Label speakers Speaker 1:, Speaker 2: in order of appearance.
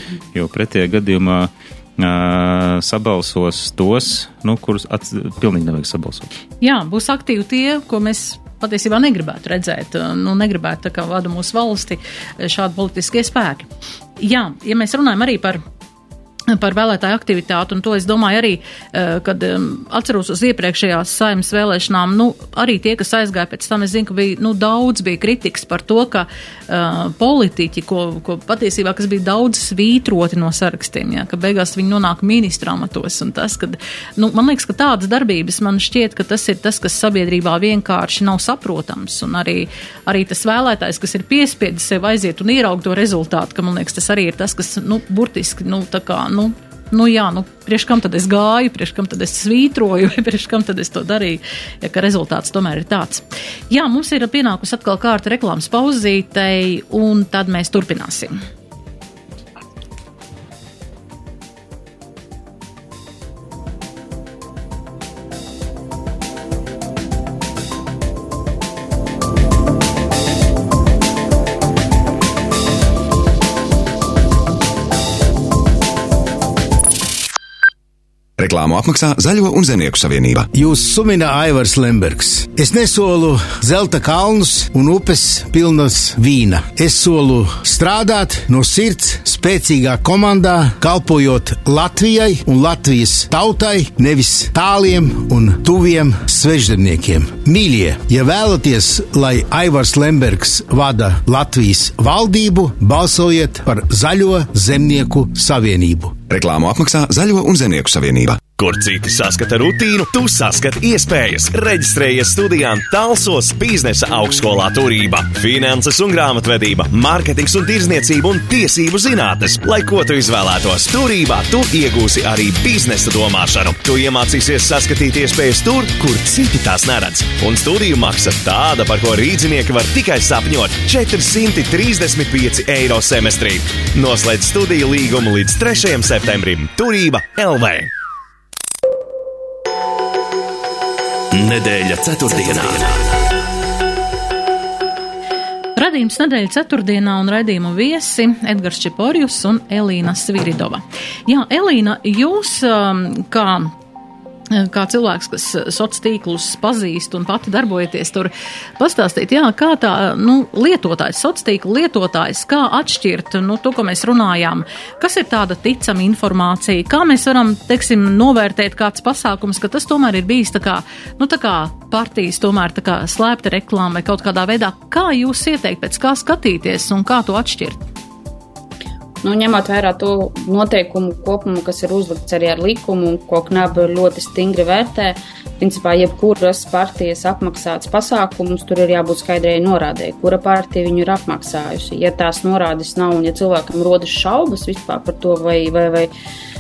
Speaker 1: jo pretējā gadījumā uh, sabalsos tos, nu, kurus ats, pilnīgi nevajag sabalsot.
Speaker 2: Jā, būs aktīvi tie, ko mēs patiesībā negribētu redzēt, nu, negribētu tā kā vada mūsu valsti šādi politiskie spēki. Jā, ja mēs runājam arī par par vēlētāju aktivitāti, un to es domāju arī, eh, kad atceros uz iepriekšējās saimnes vēlēšanām, nu, arī tie, kas aizgāja pēc tam, es zinu, ka bija, nu, daudz bija kritikas par to, ka uh, politiķi, ko, ko patiesībā, kas bija daudz svītroti no sarakstiem, jā, ka beigās viņi nonāk ministra amatos, un tas, kad, nu, man liekas, ka tādas darbības, man šķiet, ka tas ir tas, kas sabiedrībā vienkārši nav saprotams, un arī, arī tas vēlētājs, kas ir piespiedis sev aiziet un ieraugt to rezultātu, ka, man liekas, tas arī ir tas, kas, nu, burtiski, nu, tā kā, nu, nu jā, nu, priekš kam tad es gāju, priekš kam tad es svītroju, vai priekš kam tad es to darīju, ja ka rezultāts tomēr ir tāds. Jā, mums ir pienākusi atkal kārta reklāmas pauzītei, un tad mēs turpināsim.
Speaker 3: Reklāmu apmaksā Zaļo un Zemnieku savienība.
Speaker 4: Jūs sumina Aivars Lembergs. Es nesolu zelta kalnus un upes pilnas vīna. Es solu strādāt no sirds, spēcīgā komandā, kalpojot Latvijai un Latvijas tautai, nevis tāliem un tuviem svežzemniekiem. Mīļie, ja vēlaties, lai Aivars Lembergs vada Latvijas valdību, balsojiet par Zaļo Zemnieku savienību.
Speaker 3: Reklāmu apmaksā Zaļo un Zemnieku savienība.
Speaker 5: Kur citi saskata rutīnu, tu saskati iespējas. Reģistrējies studijām Talsos biznesa augstskolā turība, finanses un grāmatvedība, mārketings un tirzniecība un tiesību zinātnes. Lai ko tu izvēlētos turībā, tu iegūsi arī biznesa domāšanu. Tu iemācīsies saskatīt iespējas tur, kur citi tās neredz. Un studiju maksa tāda, par ko rīznieki var tikai sapņot - 435 eiro semestrī. Noslēdz studiju līgumu līdz 3. septembrim. Turība LV!
Speaker 6: Nedēļa ceturtdienā.
Speaker 2: Radījums nedēļa ceturtdienā un raidījumu viesi Edgars Čeporjus un Elīna Sviridova. Jā, Elīna, jūs um, kā kā cilvēks, kas eh, sociālos tīklus pazīst un pati darbojaties tur, pastāstīt, jā, kā tā, nu, lietotājs, sociālo tīklu lietotājs, kā atšķirt, nu, to, ko mēs runājām, kas ir tāda ticama informācija, kā mēs varam, teiksim, novērtēt kāds pasākums, ka tas tomēr ir bijis tā kā, nu, tā kā partijas tomēr tā kā slēpta reklāma vai kaut kādā veidā, kā jūs ieteikt, pēc kā skatīties un kā to atšķirt?
Speaker 7: Nu, ņemot vērā to noteikumu kopumu, kas ir uzlikts arī ar likumu, ko knaba ļoti stingri vērtē, principā jebkuras partijas apmaksāts pasākums, tur ir jābūt skaidrai norādē, kura partija viņu ir apmaksājusi. Ja tās norādes nav un ja cilvēkam rodas šaubas vispār par to, vai, vai, vai